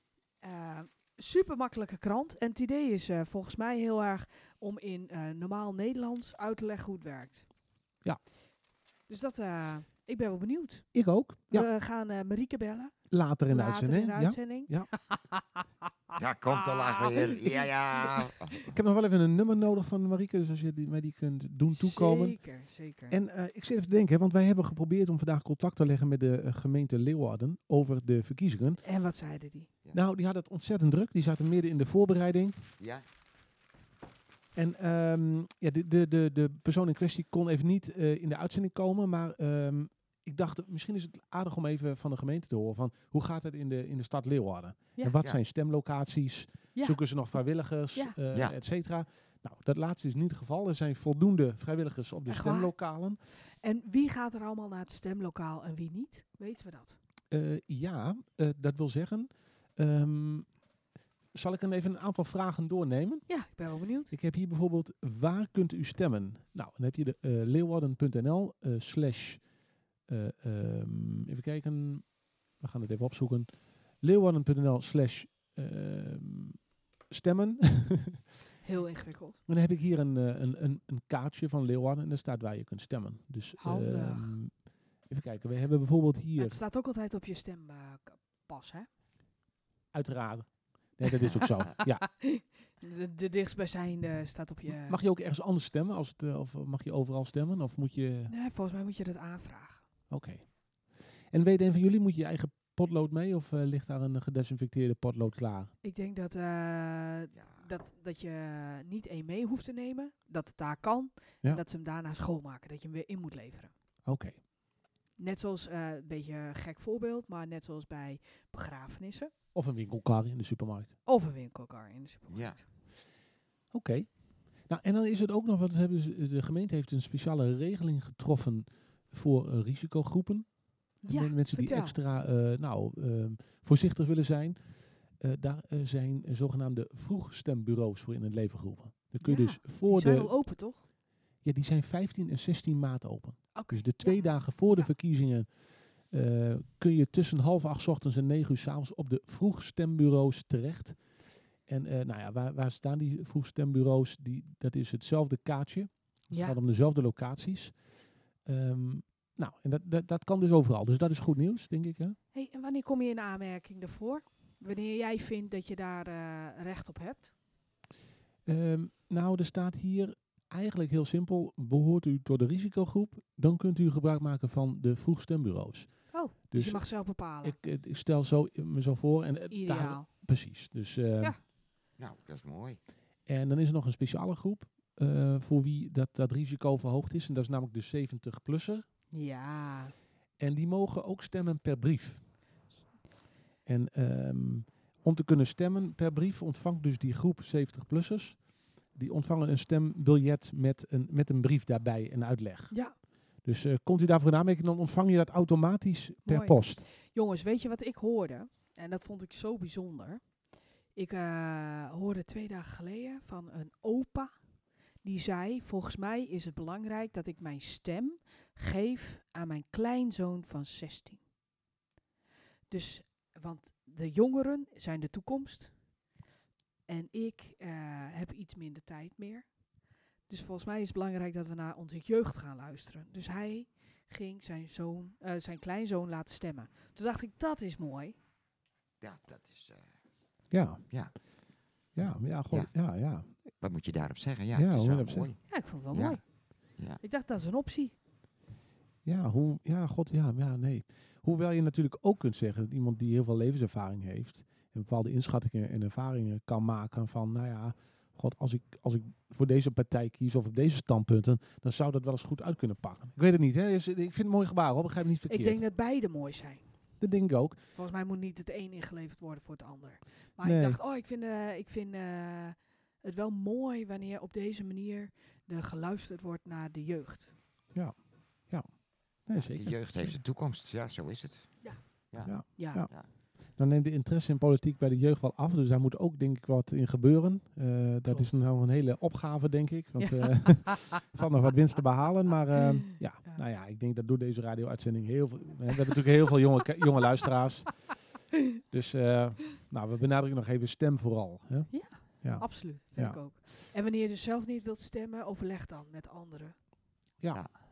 eh, super makkelijke krant. En het idee is eh, volgens mij heel erg om in eh, normaal Nederlands uit te leggen hoe het werkt. Ja. Dus dat, eh, ik ben wel benieuwd. Ik ook. Ja, We gaan eh Marieke bellen. later in de later uitzending. in de ja. uitzending. Ja. Ja, komt de lach weer. Ja, ja. Ik heb nog wel even een nummer nodig van Marieke, dus als je die, mij die kunt doen toekomen. Zeker, zeker. En eh, ik zit even te denken, hè, want wij hebben geprobeerd om vandaag contact te leggen met de eh, gemeente Leeuwarden over de verkiezingen. en wat zeiden die? Nou, die hadden het ontzettend druk. Die zaten midden in de voorbereiding. Ja, En ehm, ja, de, de, de, de persoon in kwestie kon even niet eh, in de uitzending komen. Maar ehm, ik dacht, misschien is het aardig om even van de gemeente te horen. Van, hoe gaat het in de, in de stad Leeuwarden? Ja. En wat Ja. zijn stemlocaties? Ja. Zoeken ze nog vrijwilligers? Ja. eh, Ja. Et cetera. Nou, dat laatste is niet het geval. Er zijn voldoende vrijwilligers op de Echt waar? stemlokalen. En wie gaat er allemaal naar het stemlokaal en wie niet? Weten we dat? Eh, ja, eh, dat wil zeggen... ehm, zal ik er even een aantal vragen doornemen? Ja, ik ben wel benieuwd. Dus Ik heb hier bijvoorbeeld, waar kunt u stemmen? Nou, dan heb je de eh, leeuwarden.nl eh, slash, eh, ehm, even kijken, we gaan het even opzoeken. Leeuwarden.nl slash ehm, stemmen. Heel ingewikkeld. En dan heb ik hier een, eh, een, een, een kaartje van Leeuwarden en daar staat waar je kunt stemmen. Dus, Handig. ehm, even kijken, we hebben bijvoorbeeld Maar hier, het staat ook altijd op je stempas, hè? uiteraard, nee dat is ook zo, ja. De, de dichtstbijzijnde staat op je... Mag je ook ergens anders stemmen? Als het, eh, of mag je overal stemmen? Of moet je... Nee, volgens mij moet je dat aanvragen. Oké. En weet een van jullie, moet je je eigen potlood mee of eh, ligt daar een gedesinfecteerde potlood klaar? Ik denk dat, eh, dat, dat je niet één mee hoeft te nemen. Dat het daar kan. Ja. En dat ze hem daarna schoonmaken. Dat je hem weer in moet leveren. Oké. Net zoals, eh, een beetje een gek voorbeeld, maar net zoals bij begrafenissen. Of een winkelkar in de supermarkt. Of een winkelkar in de supermarkt. Oké. Nou, en dan is het ook nog wat, hebben ze, de gemeente heeft een speciale regeling getroffen voor eh, risicogroepen. Ja, Men- mensen die vertel. extra eh, nou, ehm, voorzichtig willen zijn. Eh, daar eh, zijn eh, zogenaamde vroegstembureaus voor in het leven geroepen. Dan kun je Ja, dus voor Die de. zijn al open, toch? Ja, die zijn 15 en 16 maart open. Oké. Dus de twee ja. dagen voor de Ja. verkiezingen eh, kun je tussen half acht 's ochtends en negen uur 's avonds op de vroegstembureaus terecht. En eh, nou ja, waar, waar staan die vroegstembureaus? Die, dat is hetzelfde kaartje. Het Ja. gaat om dezelfde locaties. Ehm, nou, en dat, dat, dat kan dus overal. Dus dat is goed nieuws, denk ik. Hè? Hey, en wanneer kom je in aanmerking daarvoor? Wanneer jij vindt dat je daar eh, recht op hebt? Ehm, nou, er staat hier eigenlijk heel simpel. Behoort u tot de risicogroep, dan kunt u gebruik maken van de vroegstembureaus. Oh, dus, Dus je mag zelf bepalen. Ik, eh, ik stel zo, me zo voor. En, eh, daar, Ideaal. Precies. Dus, eh, Ja. nou, dat is mooi. En dan is er nog een speciale groep eh, voor wie dat, dat risico verhoogd is. En dat is namelijk de 70-plusser. Ja. En die mogen ook stemmen per brief. En ehm, om te kunnen stemmen per brief ontvangt dus die groep 70-plussers. Die ontvangen een stembiljet met een, met een brief daarbij en uitleg. Ja. Dus eh, komt u daarvoor in aanmerking, dan ontvang je dat automatisch per Mooi. post. Jongens, weet je wat ik hoorde? En dat vond ik zo bijzonder. Ik eh, hoorde twee dagen geleden van een opa. Die zei, volgens mij is het belangrijk dat ik mijn stem geef aan mijn kleinzoon van 16. Dus, want de jongeren zijn de toekomst. En ik eh, heb iets minder tijd meer. Dus volgens mij is het belangrijk dat we naar onze jeugd gaan luisteren. Dus hij ging zijn, zoon, eh, zijn kleinzoon laten stemmen. Toen dacht ik, dat is mooi. Ja, dat is... eh, Ja. Ja. Ja, ja, goh, Ja. ja, ja. wat moet je daarop zeggen? Ja, Ja, het is wel 100%. mooi. Ja, ik vond het wel Ja. mooi. Ja. Ik dacht, dat is een optie. Ja, hoe, ja, god, ja, ja, nee. Hoewel je natuurlijk ook kunt zeggen dat iemand die heel veel levenservaring heeft en bepaalde inschattingen en ervaringen kan maken van, nou ja, god, als ik, als ik voor deze partij kies of op deze standpunten, dan zou dat wel eens goed uit kunnen pakken. Ik weet het niet, hè? Is- ik vind het mooi gebaar, hoor. begrijp me niet verkeerd. Ik denk dat beide mooi zijn. dat denk ik ook. Volgens mij moet niet het een ingeleverd worden voor het ander. Maar Nee. ik dacht, oh, ik vind, eh, ik vind eh, het wel mooi wanneer op deze manier er geluisterd wordt naar de jeugd. Nee, De zeker. jeugd heeft de toekomst. Ja, zo is het. Ja, Ja. ja. Dan neemt de interesse in politiek bij de jeugd wel af, dus daar moet ook denk ik wat in gebeuren. Eh, dat Klopt. is nou een hele opgave, denk ik. Want eh, er valt nog wat winst te behalen. Maar eh, ja, Ja. nou ja, ik denk dat door deze radio-uitzending heel veel... We hebben natuurlijk heel veel jonge, ki- jonge luisteraars. Dus eh, nou, we benadrukken nog even stem vooral. Hè? Ja. absoluut. Vind Ja. ik ook. En wanneer je dus zelf niet wilt stemmen, overleg dan met anderen.